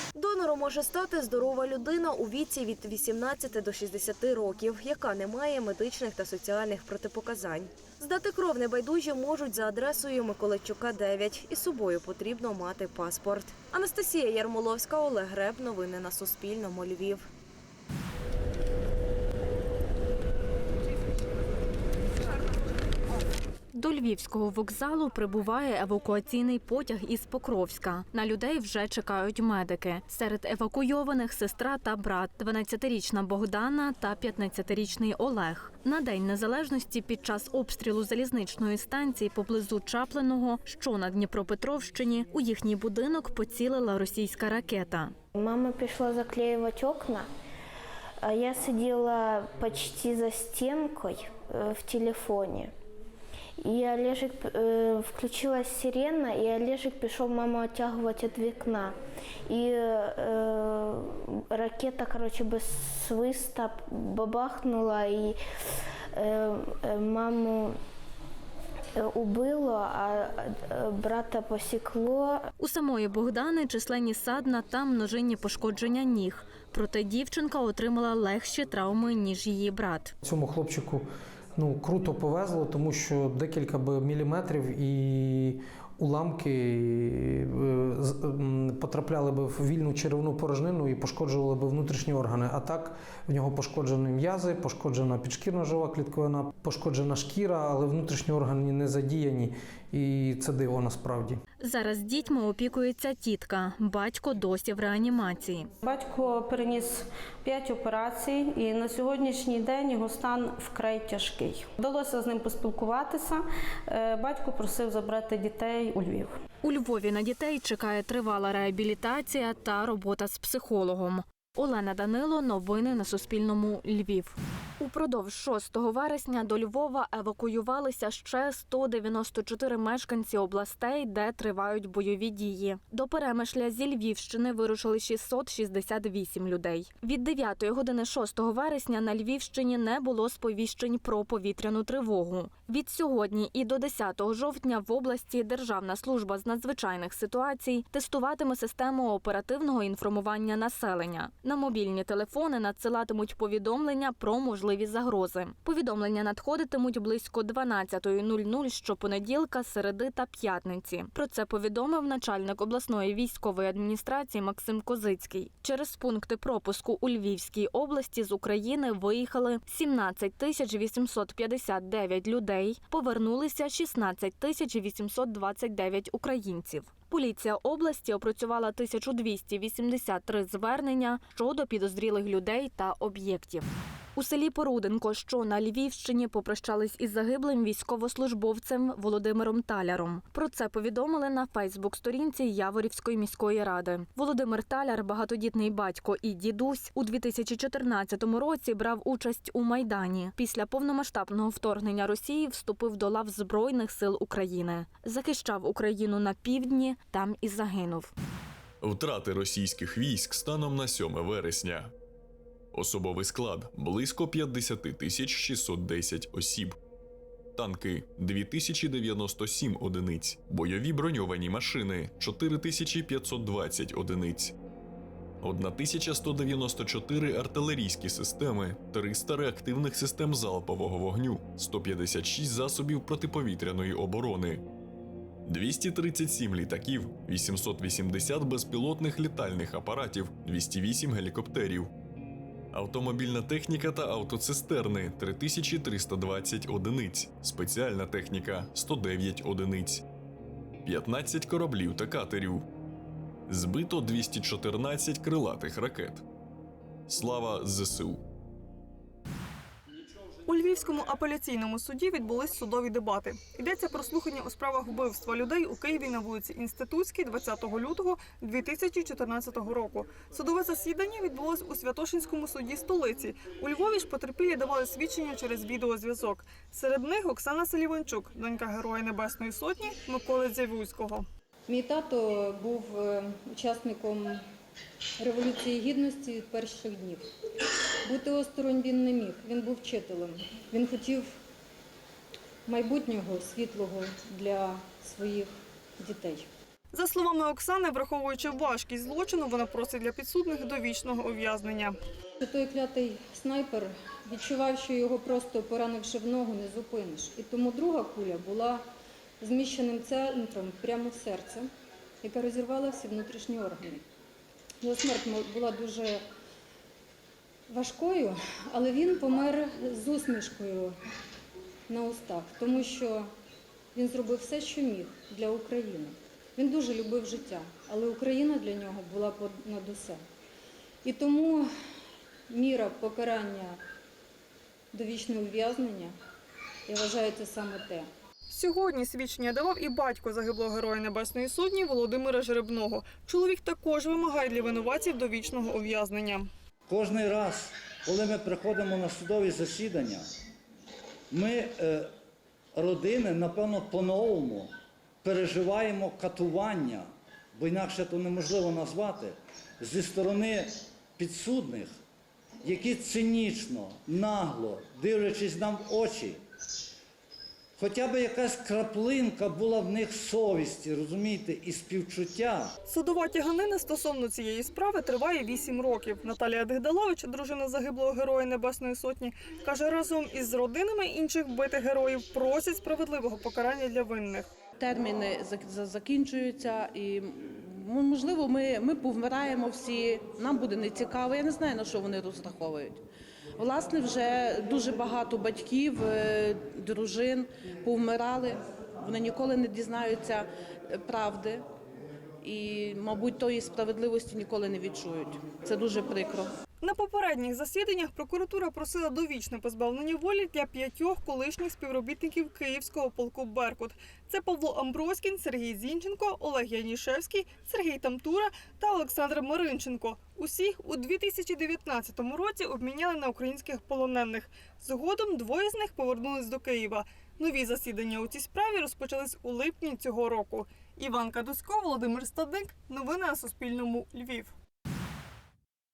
Донором може стати здорова людина у віці від 18 до 60 років, яка не має медичних та соціальних протипоказань. Здати кров небайдужі можуть за адресою Миколайчука 9. Із собою потрібно мати паспорт. Анастасія Ярмоловська, Олег Греб. Новини на Суспільному. Львів. До Львівського вокзалу прибуває евакуаційний потяг із Покровська. На людей вже чекають медики. Серед евакуйованих сестра та брат, 12-річна Богдана та 15-річний Олег. На день незалежності під час обстрілу залізничної станції поблизу Чапленого, що на Дніпропетровщині, у їхній будинок поцілила російська ракета. Мама пришла заклеивать окна, я сидела почти за стенкой э, в телефоне. І Олежик э, включилась сирена, і Олежик пішов маму відтягувати від вікна. І э, ракета, коротше, без свиста бабахнула і э, э, маму. Э, Убило, а э, брата посікло. У самої Богдани численні садна та множинні пошкодження ніг. Проте дівчинка отримала легші травми ніж її брат. Цьому хлопчику ну, круто повезло, тому що декілька би міліметрів і уламки е, з- потрапляли би в вільну черевну порожнину і пошкоджували би внутрішні органи. А так в нього пошкоджені м'язи, пошкоджена підшкірна жива клітковина, пошкоджена шкіра, але внутрішні органи не задіяні. І це диво насправді. Зараз дітьми опікується тітка, батько досі в реанімації. Батько переніс 5 операцій, і на сьогоднішній день його стан вкрай тяжкий. Вдалося з ним поспілкуватися. Е, Батько просив забрати дітей у Львів. У Львові на дітей чекає тривала реабілітація та робота з психологом. Олена Данило. Новини на Суспільному. Львів. Упродовж 6 вересня до Львова евакуювалися ще 194 мешканці областей, де тривають бойові дії. До Перемишля зі Львівщини вирушили 668 людей. Від 9 години 6 вересня на Львівщині не було сповіщень про повітряну тривогу. Від сьогодні і до 10 жовтня в області Державна служба з надзвичайних ситуацій тестуватиме систему оперативного інформування населення. На мобільні телефони надсилатимуть повідомлення про можливість можливі загрози. Повідомлення надходитимуть близько 12.00 щопонеділка, середи та п'ятниці. Про це повідомив начальник обласної військової адміністрації Максим Козицький. Через пункти пропуску у Львівській області з України виїхали 17 тисяч 859 людей, повернулися 16 тисяч 829 українців. Поліція області опрацювала 1283 звернення щодо підозрілих людей та об'єктів. У селі Поруденко, що на Львівщині, попрощались із загиблим військовослужбовцем Володимиром Таляром. Про це повідомили на Фейсбук-сторінці Яворівської міської ради. Володимир Таляр, багатодітний батько і дідусь, у 2014 році брав участь у майдані. Після повномасштабного вторгнення Росії вступив до лав Збройних сил України. Захищав Україну на півдні, там і загинув. Втрати російських військ станом на 7 вересня. Особовий склад близько 50 тисяч 610 осіб. Танки 2097 одиниць. Бойові броньовані машини 4520 одиниць. 1194 артилерійські системи, 300 реактивних систем залпового вогню, 156 засобів протиповітряної оборони, 237 літаків, 880 безпілотних літальних апаратів, 208 гелікоптерів. Автомобільна техніка та автоцистерни 3320 одиниць, спеціальна техніка 109 одиниць, 15 кораблів та катерів. Збито 214 крилатих ракет. Слава ЗСУ! У Львівському апеляційному суді відбулись судові дебати. Йдеться про слухання у справах вбивства людей у Києві на вулиці Інститутській 20 лютого 2014 року. Судове засідання відбулось у Святошинському суді столиці. У Львові ж потерпілі давали свідчення через відеозв'язок. Серед них Оксана Селіванчук, донька Героя Небесної Сотні Миколи Дзявузького. Мій тато був е, учасником Революції Гідності перших днів. Бути осторонь він не міг, він був вчителем. Він хотів майбутнього світлого для своїх дітей. За словами Оксани, враховуючи важкість злочину, вона просить для підсудних довічного ув'язнення. Той клятий снайпер відчував, що його просто поранивши в ногу, не зупиниш. І тому друга куля була зміщеним центром прямо в серце, яка розірвала всі внутрішні органи. Його смерть була дуже важкою, але він помер з усмішкою на устах, тому що він зробив все, що міг для України. Він дуже любив життя, але Україна для нього була понад усе. І тому міра покарання довічне ув'язнення, я вважаю, це саме те. Сьогодні свідчення давав і батько загиблого героя Небесної Сотні Володимира Жеребного. Чоловік також вимагає для винуватців довічного ув'язнення. Кожний раз, коли ми приходимо на судові засідання, ми, е, родини, напевно, по-новому переживаємо катування, бо інакше то неможливо назвати, зі сторони підсудних, які цинічно, нагло, дивлячись нам в очі, хоча б якась краплинка була в них совісті, розумієте, і співчуття. Судова тяганина стосовно цієї справи триває 8 років. Наталія Дегдалович, дружина загиблого героя Небесної Сотні, каже, разом із родинами інших вбитих героїв просять справедливого покарання для винних. терміни зак- закінчуються, і можливо, ми, ми повмираємо всі. Нам буде нецікаво. Я не знаю на що вони розраховують. Власне, вже дуже багато батьків, е, дружин повмирали. Вони ніколи не дізнаються е, правди і, мабуть, тої справедливості ніколи не відчують. Це дуже прикро. На попередніх засіданнях прокуратура просила довічне позбавлення волі для п'ятьох колишніх співробітників Київського полку Беркут. Це Павло Амброськін, Сергій Зінченко, Олег Янішевський, Сергій Тамтура та Олександр Маринченко. Усіх у 2019 році обміняли на українських полонених. Згодом двоє з них повернулись до Києва. Нові засідання у цій справі розпочались у липні цього року. Іван Кадусько, Володимир Стадник. Новини на Суспільному. Львів.